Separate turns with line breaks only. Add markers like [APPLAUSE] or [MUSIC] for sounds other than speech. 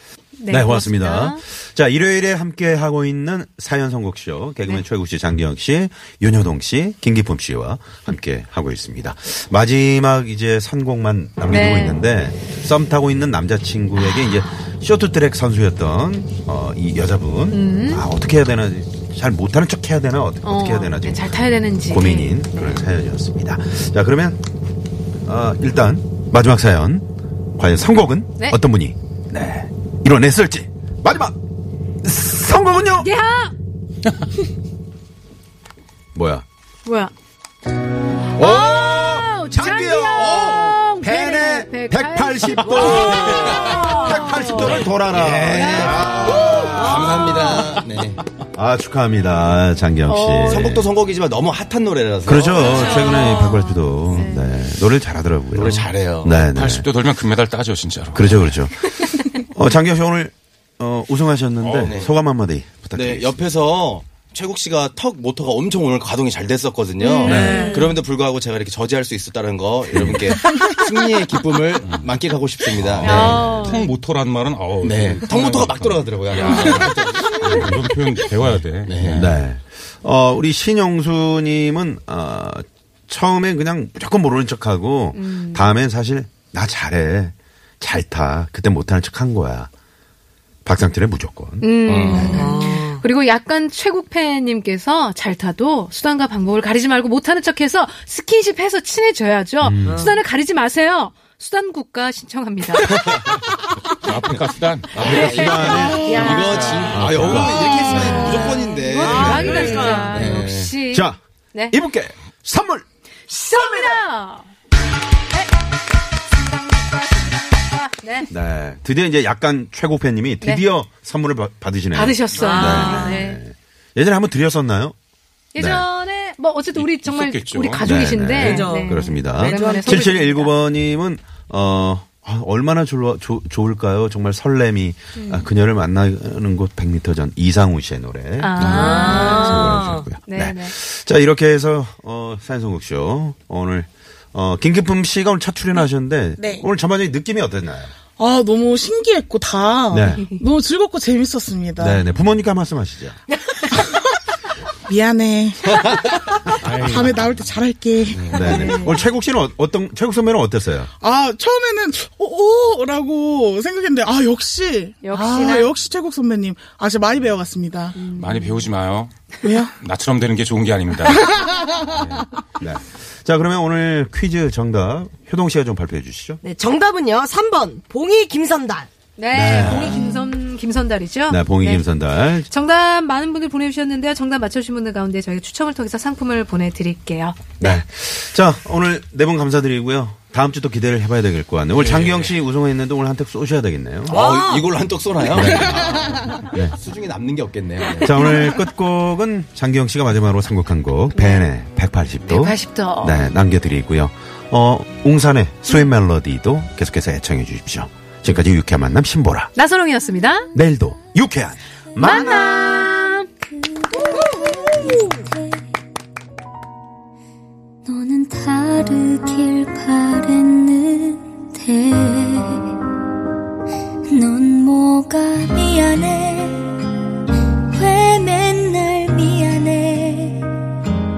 네, 고맙습니다. 자, 일요일에 함께 하고 있는 사연 선곡쇼 개그맨 최국 씨, 장기영 씨, 윤효동 씨, 김기품 씨와 함께 하고 있습니다. 마지막 이제 선곡만 남기고
네.
있는데 썸 타고 있는 남자친구에게 이제 쇼트트랙 선수였던 어, 이 여자분 아, 어떻게 해야 되나 잘 못하는 척 해야 되나 어떻게, 어떻게 해야 되나
네,
지금
잘 타야 되는지.
고민인 그런 사연이었습니다. 자, 그러면 어, 일단 마지막 사연 과연 선곡은
네.
어떤 분이 네, 이뤄냈을지 마지막 선곡은요?
야!
뭐야?
뭐야?
오!
장기영! 네,
장기영! 벤의 180도! 180도를 돌아라.
아, 감사합니다. 네.
예. 아, 축하합니다. 장기영 씨.
선곡도 선곡이지만 너무 핫한 노래라서.
어, 그렇죠. 최근에 180도. 네. 노래를 잘하더라고요.
노래 잘해요.
네, 네.
80도 돌면 금메달 따죠, 진짜로.
그렇죠, [LAUGHS] 그렇죠. 어, 장기영 씨 오늘 어, 우승하셨는데
어, 네.
소감 한마디
네,
부탁드립니다.
옆에서 최국 씨가 턱 모터가 엄청 오늘 가동이 잘 됐었거든요. 그럼에도 불구하고 제가 이렇게 저지할 수 있었다는 거 여러분께
[LAUGHS]
승리의 기쁨을 만끽하고 싶습니다. 네.
통 모토란 말은 어.
네. 턱 모터가 막 돌아가더라고요.
이런 표현 배워야 돼.
네. 어, 우리 신영수님은 어, 처음엔 그냥 무조건 모르는 척하고 다음엔 사실 나 잘해. 잘 타. 그때 못하는 척 한 거야. 박상철의 무조건.
음. 그리고 약간 최국 팬님께서 잘 타도 수단과 방법을 가리지 말고 못하는 척해서 스킨십 해서 친해져야죠. 수단을 가리지 마세요. 수단 국가 신청합니다.
아프리카 수단.
이거 진, 아, 네. 영어 이렇게 했으면 무조건인데.
대박이다 진짜.
네.
역시.
자,
네.
이분께 선물
시작합니다. 네.
네. 드디어 이제 약간 최고 팬님이 드디어 선물을 받- 받으시네요.
받으셨어요.
네.
네.
예전에 한번 드렸었나요?
예전에 뭐 어쨌든 우리 정말
있었겠죠.
우리
네, 네.
가족이신데
그죠.
네.
그렇습니다.
오랜만에 선물
7719번님은 어 아, 얼마나 좋, 좋, 좋을까요? 정말 설렘이
음.
아, 그녀를 만나는 곳 100m 전 이상우 씨의 노래.
아.
선곡을 해주셨고요.
네,
네.
네.
자 이렇게 해서 어, 사연성국쇼 오늘 어, 김기품 씨가 오늘 첫 출연하셨는데
네.
오늘 전반적인 느낌이 어땠나요?
아, 너무 신기했고, 다.
네.
너무 즐겁고 재밌었습니다.
네네 부모님께 한 말씀 하시죠.
네.
미안해. 밤에 나올 때 잘할게.
네네. 오늘 최국 씨는 어- 어떤 최국 선배는 어땠어요?
아, 처음에는, 오, 오! 라고 생각했는데, 아, 역시.
역시나.
아, 역시 최국 선배님. 아, 진짜 많이 배워갔습니다.
많이 배우지 마요.
왜요?
나처럼 되는 게 좋은 게 아닙니다.
네. 자 그러면 오늘 퀴즈 정답 효동 씨가 좀 발표해 주시죠.
네, 정답은요. 3번 봉이 김선달.
네, 봉이 김선 김선달이죠.
네 봉이
네.
김선달
정답 많은 분들 보내주셨는데요. 정답 맞춰주신 분들 가운데 저희가 추첨을 통해서 상품을 보내드릴게요.
네. 자, 오늘 네 분 감사드리고요. 다음 주 또 기대를 해봐야 되겠 것 같네요. 오늘 장기영 씨 우승했는데 오늘 한턱 쏘셔야 되겠네요.
아,
뭐?
이걸로 한턱 쏘나요? 네. 수중에 남는 게 없겠네요. 네.
자, 오늘 끝곡은 장기영 씨가 마지막으로 선곡한 곡, 벤의 180도.
180도.
네, 남겨드리고요. 어, 웅산의 스윗 멜로디도 계속해서 애청해 주십시오. 지금까지 유쾌한 만남 신보라.
나선홍이었습니다.
내일도 유쾌한 만남!
만남.
너는 다르길 바랬는데 넌 뭐가 미안해